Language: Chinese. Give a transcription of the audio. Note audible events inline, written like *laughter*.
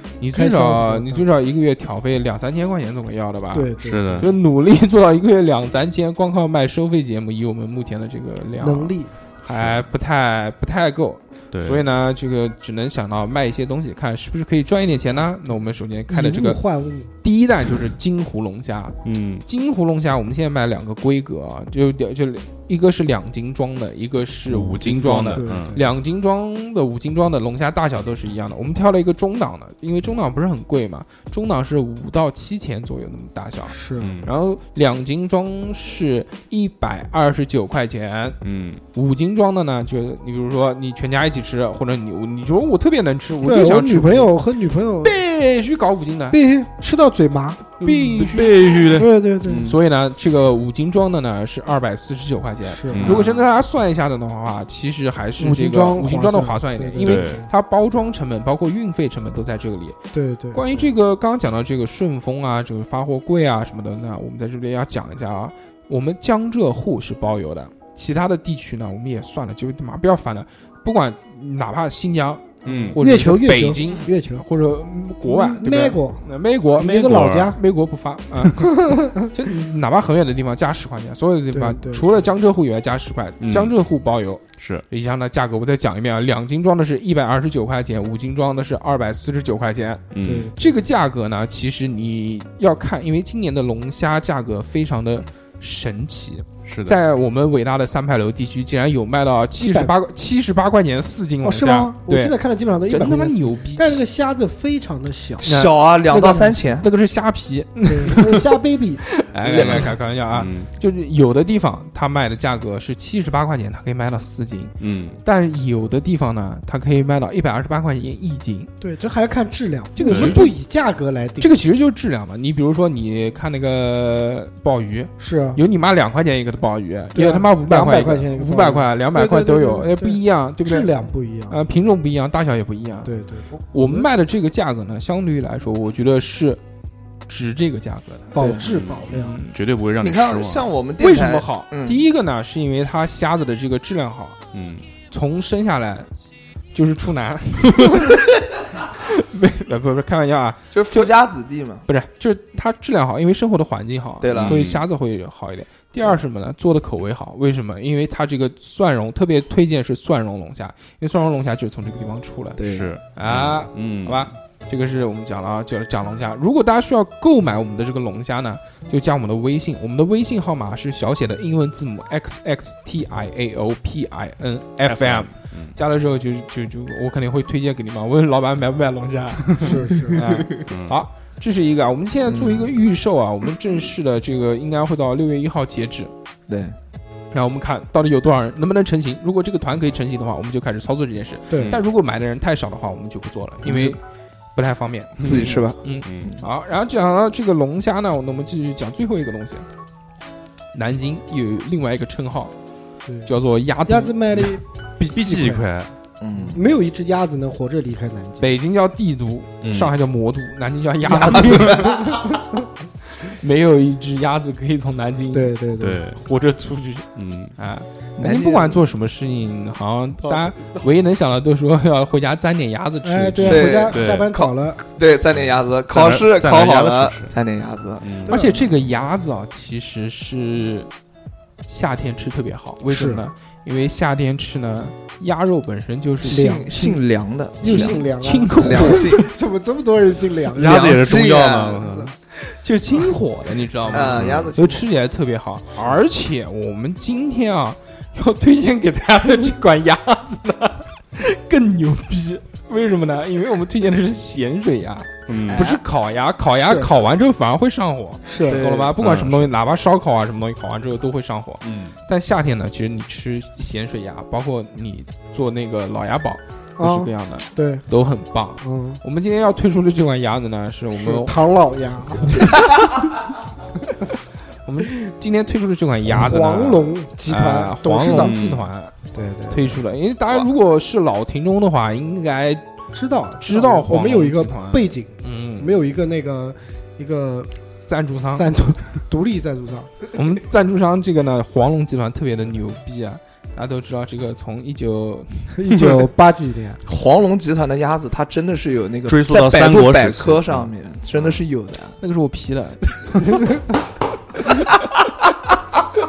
你最开销比较少大你最少一个月挑费两三千块钱总归要的吧？对对是的，就努力做到一个月两三千，光靠卖收费节目，以我们目前的这个量能力还不太不太够，对，所以呢，这个只能想到卖一些东西，看是不是可以赚一点钱呢？那我们首先开的这个嗯以物换物，第一代就是金湖龙虾，嗯金湖龙虾我们现在卖两个规格啊，就就一个是两斤装的，一个是五斤装的。对嗯两斤装的、五斤装的龙虾大小都是一样的。我们挑了一个中档的，因为中档不是很贵嘛，中档是五到七钱左右那么大小。是嗯然后两斤装是一百二十九块钱，嗯五斤装的呢，就是你比如说你全家一起吃，或者你你说我特别能吃，我就对我想吃女朋友和女朋友必须搞五斤的，必须吃到嘴麻，必须。必须的，对对对，嗯所以呢，这个五斤装的呢是二百四十九块钱。是嗯如果是大家算一下的话，其实还是五这斤个装五斤装的划划算一对点，对因为对它包装成本包括运费成本都在这个里。对对，关于这个刚刚讲到这个顺丰啊，这个发货柜啊什么的，那我们在这边要讲一下啊，我们江浙沪是包邮的，其他的地区呢我们也算了，就他妈不要烦了，不管哪怕新疆嗯或者月是球月北球京月球或者嗯国外对不嗯美对？国，那美国你这个美国老家美国不发啊， *laughs* 就哪怕很远的地方加十块钱，所有的地方对对除了江浙沪以外加十块，嗯江浙沪包邮。是以上的价格我再讲一遍啊，两斤装的是一百二十九块钱，五斤装的是二百四十九块钱。对嗯，这个价格呢，其实你要看，因为今年的龙虾价格非常的神奇，是的，在我们伟大的三牌楼地区，竟然有卖到七十八七十八块钱四斤龙哦是虾，吗？我现对在，看了基本上都一百真他妈块钱，牛逼！但这个虾子非常的 *laughs* 小，小啊，两到三钱，那个是虾皮，对，虾 baby 哎，来来开开玩笑啊，嗯就是有的地方它卖的价格是七十八块钱，它可以卖到四斤，嗯但有的地方呢，它可以卖到一百二十八块钱一斤。对，这还要看质量，这个我其们实不以价格来定，这个其实就是质量嘛。你比如说，你看那个鲍鱼，是啊，有你妈两块钱一个的鲍鱼，对啊有他妈五百200块块钱一个鲍鱼五百块、两百块对都对对有，哎对对那不一样，对不质对？量不一样，呃，品种不一样，大小也不一样。对对，对我们卖的这个价格呢，相对于来说，我觉得是值这个价格的。保质保量， *laughs* 嗯绝对不会让你失望，看像我们电台为什么好？嗯第一个呢，是因为它虾子的这个质量好，嗯从生下来就是处 *laughs* 男，没呃不不是开玩笑啊，就是富家子弟嘛，不是，就是它质量好，因为生活的环境好，对了所以虾子会好一点。第二是什么呢？做的口味好，为什么？因为它这个蒜蓉特别推荐是蒜蓉龙虾，因为蒜蓉龙虾就是从这个地方出来的是啊，嗯好吧。这个是我们讲了啊，就是讲龙虾。如果大家需要购买我们的这个龙虾呢，就加我们的微信，我们的微信号码是小写的英文字母 x x t i a o p i n f m，嗯加了之后就就就我肯定会推荐给你们，问老板买不买龙 *laughs* 虾。*laughs* 是是，哎嗯好，这是一个啊，我们现在做一个预售啊，我们正式的这个应该会到六月一号截止，对，然后我们看到底有多少人能不能成型。如果这个团可以成型的话，我们就开始操作这件事；嗯对，但如果买的人太少的话，我们就不做了，因为不太方便。自己吃吧。嗯好，然后讲到这个龙虾呢，我们继续讲最后一个东西。南京有另外一个称号对叫做鸭子，鸭子卖的比比几块，嗯，没有一只鸭子能活着离开南京，北京叫帝都，嗯上海叫魔都，南京叫鸭子。没有一只鸭子可以从南京对对对，对，活着出去嗯啊！南您京不管做什么事情，好像大家唯一能想到都说要回家沾点鸭子吃哎一吃。对啊，对回家对下班早了，对，蘸点鸭子，考试蘸考好点了鸭子吃吃蘸点鸭子，嗯而且这个鸭子啊，其实是夏天吃特别好，为什么呢？因为夏天吃呢，鸭肉本身就是凉姓姓梁的，又姓梁啊，清火，梁姓， *laughs* 怎么这么多人姓梁？鸭子也是中药良呢，就是清火的，你知道吗？嗯，鸭子所姓以吃起来特别好。而且我们今天啊，要推荐给大家的这款鸭子呢，更牛逼。为什么呢？因为我们推荐的是咸水鸭。嗯不是烤鸭，烤鸭是烤完之后反而会上火，是对懂了吧？不管什么东西，哪怕烧烤啊什么东西，烤完之后都会上火。嗯但夏天呢，其实你吃咸水鸭，包括你做那个老鸭煲，各式啊各，样的对，都很棒。嗯，我们今天要推出的这款鸭子呢，是我是们唐老鸭、今天推出的这款鸭子呢，黄龙集呃团董黄事龙长，集团对对，推出了。因为大家如果是老听众的话，应该知道知道我们有一个嗯黄龙集团背景，我嗯啊们有一个那个一个赞助商，赞助 *laughs* 独立赞 *laughs* 助商，我们赞助商这个呢，黄龙集团特别的牛逼啊。大家都知道，这个从一九一九八几年，嗯黄龙集团的鸭子，它真的是有那个追溯在到百三度国时百期科上面真的是啊有的。那个是我批的，